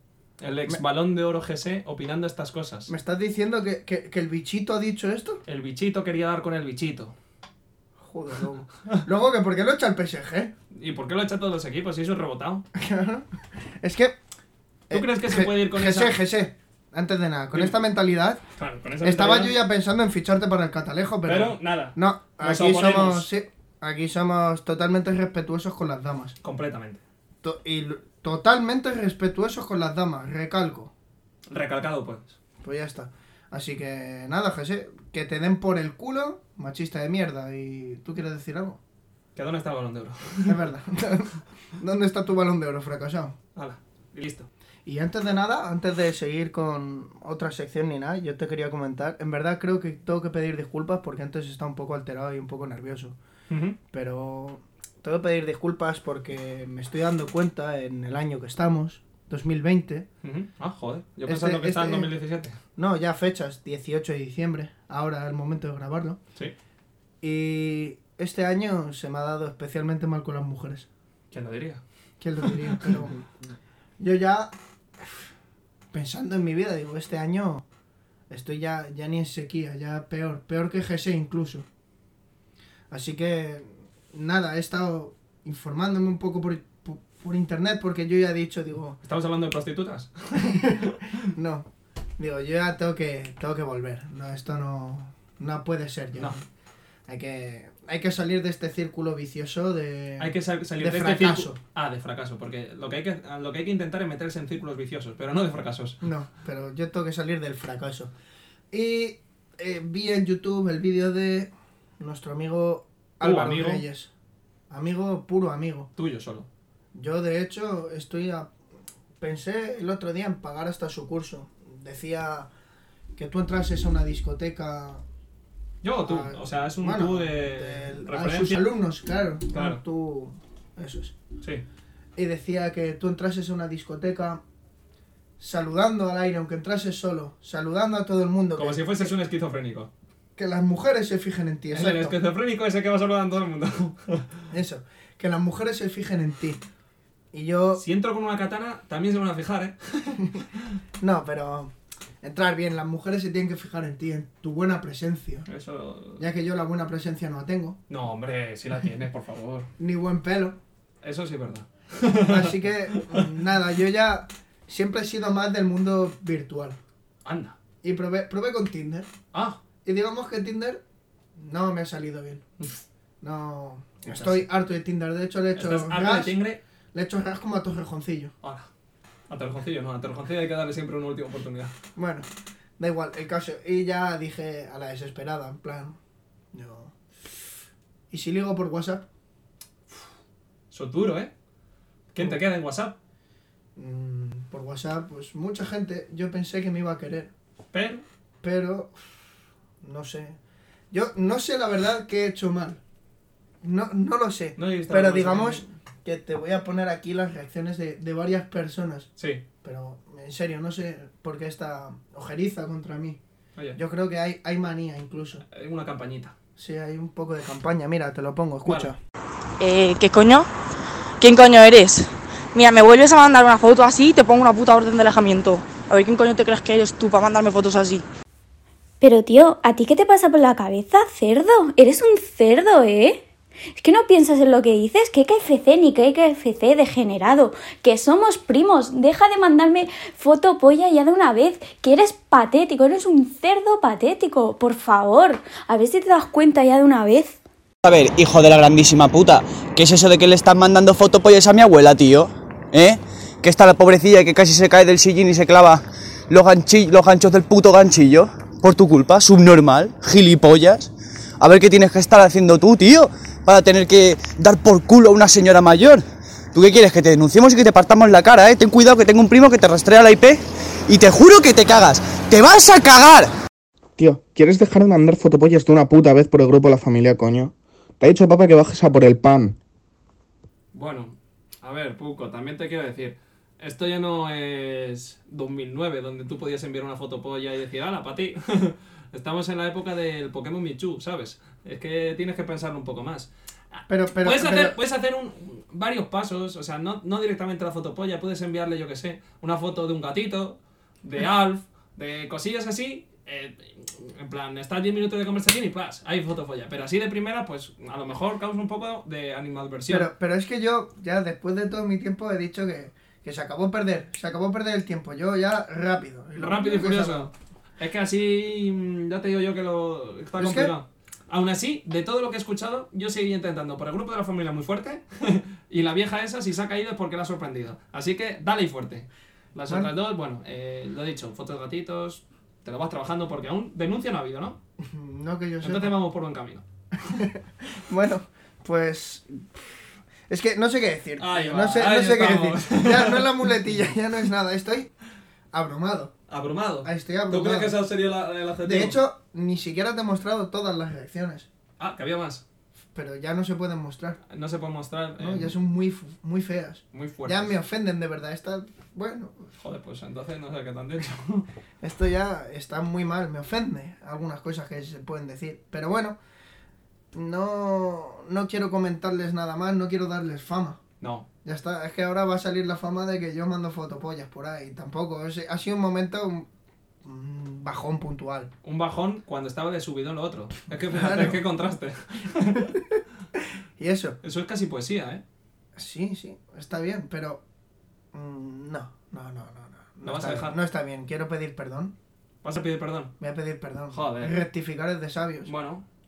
El ex balón de oro GC opinando estas cosas. ¿Me estás diciendo que, que- que el bichito ha dicho esto? El bichito quería dar con el bichito. Joder, luego. luego, que ¿por qué lo echa el PSG? ¿Y por qué lo echa todos los equipos? Si eso es rebotado. es que. ¿Tú Eh, crees que se puede ir con Jesse, esa- Jesse, antes de nada, con Dime. esta mentalidad, Claro, con esa estaba yo mentalidad- ya pensando en ficharte para el catalejo, Pero nada. No, Nos aquí oponemos. somos, sí, aquí somos totalmente respetuosos con las damas. Completamente. To- y l- totalmente respetuosos con las damas, recalco. Recalcado, pues. Pues ya está. Así que nada, José, que te den por el culo, machista de mierda. ¿Y tú quieres decir algo? ¿Que dónde está el balón de oro? Es verdad. ¿Dónde está tu balón de oro, fracasado? Hala, y listo. Y antes de nada, antes de seguir con otra sección ni nada, yo te quería comentar. En verdad creo que tengo que pedir disculpas porque antes estaba un poco alterado y un poco nervioso. Pero tengo que pedir disculpas porque me estoy dando cuenta en el año que estamos, 2020. Ujú. Ah, joder. Este- Yo pensando que está en este- 2017. No, ya fechas, 18 de diciembre, ahora el momento de grabarlo. Sí. Y este año se me ha dado especialmente mal con las mujeres. ¿Quién lo diría? ¿Quién lo diría? Pero yo ya, pensando en mi vida, digo, este año estoy ya, ya ni en sequía, ya peor, peor que GC incluso. Así que, nada, he estado informándome un poco por, por- por internet porque yo ya he dicho, digo, ¿Estamos hablando de prostitutas? no, digo, yo ya tengo que, tengo que volver. No, esto no, no puede ser yo. No. Hay que, hay que salir de este círculo vicioso de. Hay que sal- salir de de, este fracaso. círculo- Ah, de fracaso, porque lo que, hay que, lo que hay que intentar es meterse en círculos viciosos, pero no de fracasos. No, pero yo tengo que salir del fracaso. Y eh, vi en YouTube el vídeo de nuestro amigo Uh, Álvaro amigo. Reyes. Amigo, puro amigo. Tuyo solo. Yo, de hecho, estoy a... Pensé el otro día en pagar hasta su curso. Decía que tú entrases a una discoteca... Yo o tú. a- O sea, es un Ah, bueno, tú de, del- A sus referencia. alumnos, claro. Claro. Un Tú... Eso es. Sí. Y decía que tú entrases a una discoteca saludando al aire, aunque entrases solo, saludando a todo el mundo. Como que, si fueses un esquizofrénico. que las mujeres se fijen en ti. Es el exacto. esquizofrénico ese que va saludando a todo el mundo. Eso, que las mujeres se fijen en ti. Y yo... si entro con una katana, también se van a fijar, ¿eh? No, pero... Entrar bien, las mujeres se tienen que fijar en ti, en tu buena presencia. Eso. Ya que yo la buena presencia no la tengo, No, hombre, si la tienes, por favor. ni buen pelo. Eso sí es verdad. Así que, mm, nada, yo ya siempre he sido más del mundo virtual. Anda. Y probé, probé con Tinder. Ah, Y digamos que Tinder no me ha salido bien. No. Estoy harto de Tinder. De hecho, le he hecho estás harto de gas. tingre. Le he hecho gas como a Torrejoncillo. Ahora. A Torrejoncillo, no. A Torrejoncillo hay que darle siempre una última oportunidad. Bueno, da igual, el caso. Y ya dije a la desesperada, en plan. Yo. ¿Y si ligo por WhatsApp? Eso es duro, ¿eh? ¿Quién te queda en WhatsApp? Mm, por WhatsApp, pues mucha gente. Yo pensé que me iba a querer. Pero. pero no sé. Yo no sé la verdad que he hecho mal. No, no lo sé. No he visto pero nada más digamos en- que te voy a poner aquí las reacciones de, de varias personas. Sí. Pero en serio, no sé por qué esta ojeriza contra mí. Oye. Yo creo que hay, hay manía incluso. eh, Una campañita. Sí, hay un poco de campaña. Mira, te lo pongo, escucha. Eh, ¿Qué coño? ¿Quién coño eres? Mira, me vuelves a mandar una foto así y te pongo una puta orden de alejamiento. A ver, ¿quién coño te crees que eres tú para mandarme fotos así? Pero tío, ¿a ti qué te pasa por la cabeza, cerdo? Eres un cerdo, ¿eh? Es que no piensas en lo que dices, que KFC ni que KFC degenerado, que somos primos, deja de mandarme foto polla ya de una vez, que eres patético, eres un cerdo patético, por favor, a ver si te das cuenta ya de una vez. A ver, hijo de la grandísima puta, ¿qué es eso de que le estás mandando fotopollas a mi abuela, tío? ¿Eh? Que está la pobrecilla que casi se cae del sillín y se clava los, ganchi- los ganchos del puto ganchillo. Por tu culpa, subnormal, gilipollas. A ver qué tienes que estar haciendo tú, tío, para tener que dar por culo a una señora mayor. ¿Tú qué quieres? Que te denunciemos y que te partamos la cara, ¿eh? Ten cuidado que tengo un primo que te rastrea la IP y te juro que te cagas. ¡Te vas a cagar! Tío, ¿quieres dejar de mandar fotopollas de una puta vez por el grupo La Familia, coño? Te ha dicho papá que bajes a por el pan. Bueno, a ver, Puco, también te quiero decir. Esto ya no es 2009, donde tú podías enviar una fotopolla y decir, ¡hala, para ti! Estamos en la época del Pokémon Michu, ¿sabes? Es que tienes que pensarlo un poco más. Pero, Pues, pero, puedes hacer, pero- puedes hacer un- varios pasos, o sea, no, no directamente la fotopolla, puedes enviarle, yo que sé, una foto de un gatito, Mm. de Alf, de cosillas así. eh, en plan, estás 10 minutos de conversación y plas, hay fotopolla. Pero así de primera, pues a lo mejor causa un poco de animadversión. Pero, pero es que yo, ya después de todo mi tiempo, he dicho que, que se acabó perder. Se acabó perder el tiempo. Yo ya rápido. Lo Rápido y primero que furioso. Es que así, mm, ya te digo yo que lo está Es que- complicado. Aún así, de todo lo que he escuchado, yo seguiría intentando por el grupo de la familia muy fuerte y la vieja esa, si se ha caído es porque la ha sorprendido. Así que dale y fuerte. Las Bueno. otras dos, bueno, eh, lo he dicho, fotos de gatitos, te lo vas trabajando porque aún denuncia no ha habido, ¿no? No que yo sepa. Entonces vamos por buen camino. Bueno, pues. Es que no sé qué decir. Ahí va, no sé, ahí no sé qué estamos. decir. Ya no es la muletilla, ya no es nada. Estoy abrumado. Abrumado. Ah, Estoy abrumado. esa sería la, el adjetivo? De hecho, ni siquiera te he mostrado todas las reacciones. Ah, que había más. Pero ya no se pueden mostrar. No se puede mostrar. ¿no? eh, Ya son muy, fu- muy feas. Muy fuerte. Ya me ofenden de verdad. Está, bueno, Joder, pues entonces no sé qué te han dicho. esto ya está muy mal. Me ofende algunas cosas que se pueden decir. Pero bueno, no, no quiero comentarles nada más. No quiero darles fama. No, Ya está, es que ahora va a salir la fama de que yo mando fotopollas por ahí. Tampoco, es- ha sido un momento un- un bajón puntual. un bajón cuando estaba de subidón lo otro. Es que fíjate, Claro. qué contraste. Y eso, Eso es casi poesía, ¿eh? sí, sí, está bien, pero... mm, no, no, no, no. No, vas está a bien, dejar? no está bien, quiero pedir perdón. ¿Vas a pedir perdón? Voy a pedir perdón. Joder. Pues Rectificar es de sabios. Bueno,